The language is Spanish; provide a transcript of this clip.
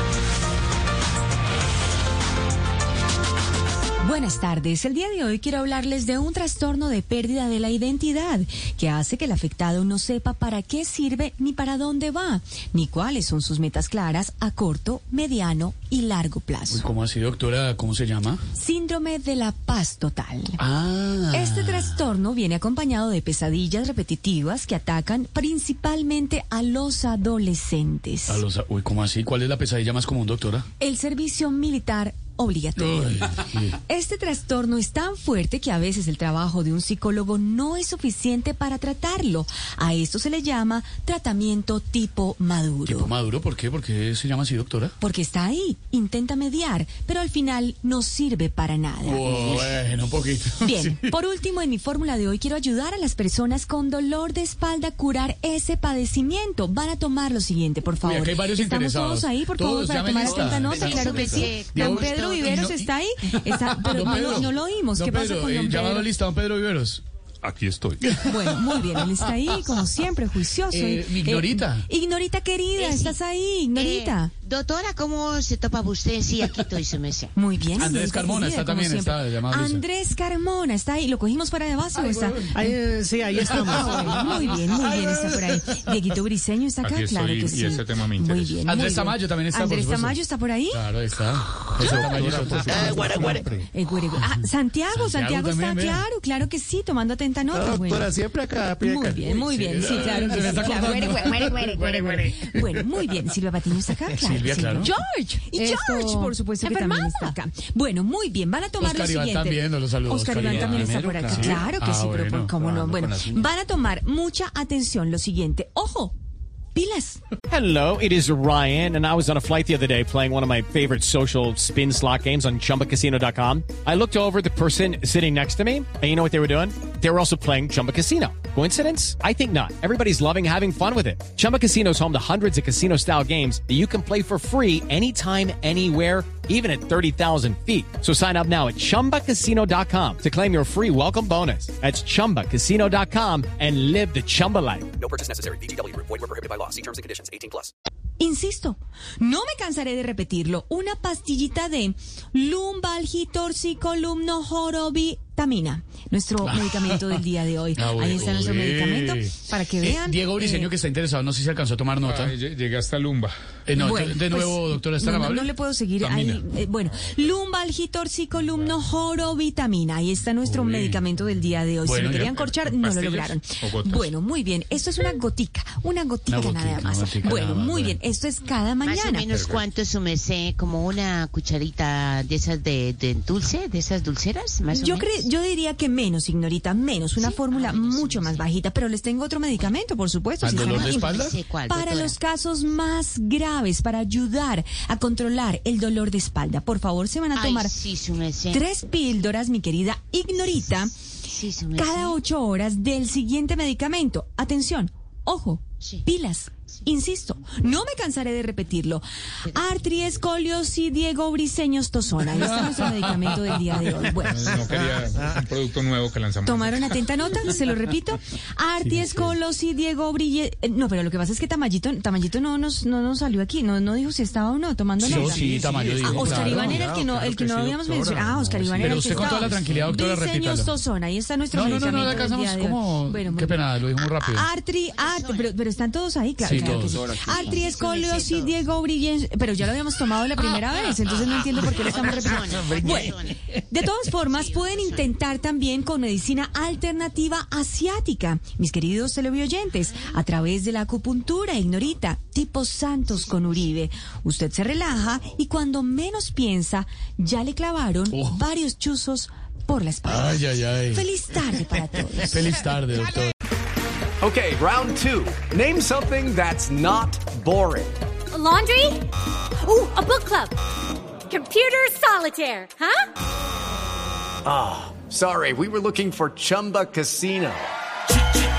Buenas tardes. El día de hoy quiero hablarles de un trastorno de pérdida de la identidad que hace que el afectado no sepa para qué sirve ni para dónde va, ni cuáles son sus metas claras a corto, mediano y largo Uy, plazo. ¿Cómo así, doctora? ¿Cómo se llama? Síndrome de la paz total. Ah. Este trastorno viene acompañado de pesadillas repetitivas que atacan principalmente a los adolescentes. A los- uy, ¿cómo así? ¿Cuál es la pesadilla más común, doctora? El servicio militar obligatorio. Uy, sí. Este trastorno es tan fuerte que a veces el trabajo de un psicólogo no es suficiente para tratarlo. A esto se le llama tratamiento tipo maduro. ¿Tipo maduro? ¿Por qué? ¿Por qué se llama así, doctora? porque está ahí, intenta mediar, pero al final no sirve para nada. Bueno, un poquito. Bien, Sí. por último, en mi fórmula de hoy quiero ayudar a las personas con dolor de espalda a curar ese padecimiento. Van a tomar lo siguiente, por favor. Uy, aquí hay varios Estamos interesados. todos ahí, por Todos, favor, para llamen tomar esta. atenta nota, Llamen claro que esta. sí. Don Don Pedro Viveros no, y- está ahí, Está- pero no, no, lo oímos. Don ¿Qué pasa Pedro, con eh, don llamado a Pedro? lista, don Pedro Viveros. Aquí estoy. Bueno, muy bien, él está ahí, como siempre, juicioso. Eh, y- mi Ignorita. eh, ignorita querida, Eh, sí. estás ahí, Ignorita. Eh, doctora, ¿cómo se topa usted? Sí, aquí estoy, su merced. Muy bien. Andrés Ignorita Carmona querida, está como también, siempre. está llamado Luisa. Andrés Carmona está ahí, lo cogimos para de base o está. Ahí, eh, sí, ahí estamos. Ah, bueno, Muy bien, muy bien, está por ahí. Dieguito Briseño está acá, Aquí estoy, claro que y sí. ese tema Muy me interesa. bien. muy Andrés bien. Tamayo también está, por Andrés supuesto. Tamayo está por ahí. Claro, ahí está. José Tamayo es otro. Eh, güere, güere. Ah, Santiago, Santiago, está, también, vea. claro, claro que sí, tomando atenta nota. bueno. siempre acá, Muy bien, muy bien, sí, claro. que Se sí, le está claro. cortando. Güere, güere, güere, güere, güere. Bueno, muy bien. Silvia Patiño está acá, claro. que Silvia, sí. claro. George. Y Esto, George, por supuesto, que también está acá. Bueno, muy bien. Van a tomar Oscar lo Iván siguiente. también, nos lo saluda, Oscar, Oscar Iván Iván también está por primero, aquí. claro. Claro, que Ah, sí, pero bueno, por- cómo no. trabajando Bueno, con las uñas. van a tomar mucha atención. Lo siguiente. Ojo, pilas. Hello, it is Ryan, and I was on a flight the other day playing one of my favorite social spin slot games on chumbacasino.com. I looked over at the person sitting next to me, and you know what they were doing? They were also playing Chumba Casino. Coincidence? I think not. Everybody's loving having fun with it. Chumba Casino is home to hundreds of casino style games that you can play for free anytime, anywhere, even at 30,000 feet. So sign up now at chumbacasino.com to claim your free welcome bonus. That's chumbacasino.com and live the Chumba life. No purchase necessary. BGW. Void were prohibited by law. See terms and conditions. 18 plus. Insisto, no me cansaré de repetirlo. Una pastillita de lumbalgitorxicolumno jorobitamina. Nuestro medicamento del día de hoy. Ah, Ahí bueno, está nuestro uy. medicamento para que Eh, vean. Diego Briseño, eh, que está interesado, no sé si alcanzó a tomar nota. Ay, lle- llegué hasta Lumba. Eh, no, bueno, de, de pues, nuevo, doctora, ¿está no, no, amable? No, le puedo seguir ahí. Tamina. eh, bueno, lumbalgitorxicolumno jorobitamina. Ahí está nuestro Uy. medicamento del día de hoy. si Bueno, me ya, querían eh, corchar, no lo ¿pastillas lograron. o gotas? Bueno, muy bien. Esto es una gotica. Una gotica, Una nada gotica, más. una gotica bueno, nada más, muy bien. bueno. Esto es cada mañana. Más o menos cuánto su merced, como una cucharita de esas de, de dulce, de esas dulceras, más Yo, o menos. cre- yo diría que menos, ignorita, menos. Una fórmula Ah, bueno, sí, mucho sí. más bajita, pero les tengo otro medicamento, por supuesto. ¿Al si dolor están de ahí. espalda? Sí, ¿cuál, Para doctora? los casos más graves, para ayudar a controlar el dolor de espalda, por favor, se van a Ay, tomar sí, su merced. tres píldoras, mi querida ignorita, Sí, su merced. cada ocho horas del siguiente medicamento. Atención, ojo, Sí. pilas. Insisto, no me cansaré de repetirlo. Artries, colios y Diego Briseños Tozona. Este es nuestro medicamento del día de hoy. Bueno. No quería un producto nuevo que lanzamos. Tomaron atenta nota, se lo repito. Arties, Colos y Diego Brille. eh, No, pero lo que pasa es que Tamayito, Tamayito no nos, no nos salió aquí, no, no dijo si estaba o no tomando Sí, nota. sí, Tamayo Ah, dijo, Oscar claro. Iván era el que no, el que no habíamos mencionado. Ah, Oscar Iván sí. era Pero el que usted con toda estaba. la tranquilidad, doctora, Briseños repítalo. Tozona, ahí está nuestro No, no, no, no, la medicamento del alcanzamos día de hoy. como... Bueno, muy Qué bien. pena, lo dijo muy rápido. Artri, Artri, pero, pero están todos ahí, claro. Sí, claro que todos. Artri, Escolios y Diego Brillens, pero ya lo habíamos tomado la Ah, primera vez, entonces no entiendo por qué lo estamos repitiendo. Persona, Bueno, persona. de todas formas, Sí, pueden persona. intentar también con medicina alternativa asiática, mis queridos televidentes, a través de la acupuntura, e ignorita, tipo Santos con Uribe. Usted se relaja y cuando menos piensa, ya le clavaron Oh. varios chuzos por la espalda. Ay, ay, ay. Feliz tarde para todos. Feliz tarde, doctor. Okay, round two. Name something that's not boring. laundry? Ooh, a book club. Computer solitaire, huh? Sorry, we were looking for Chumba Casino.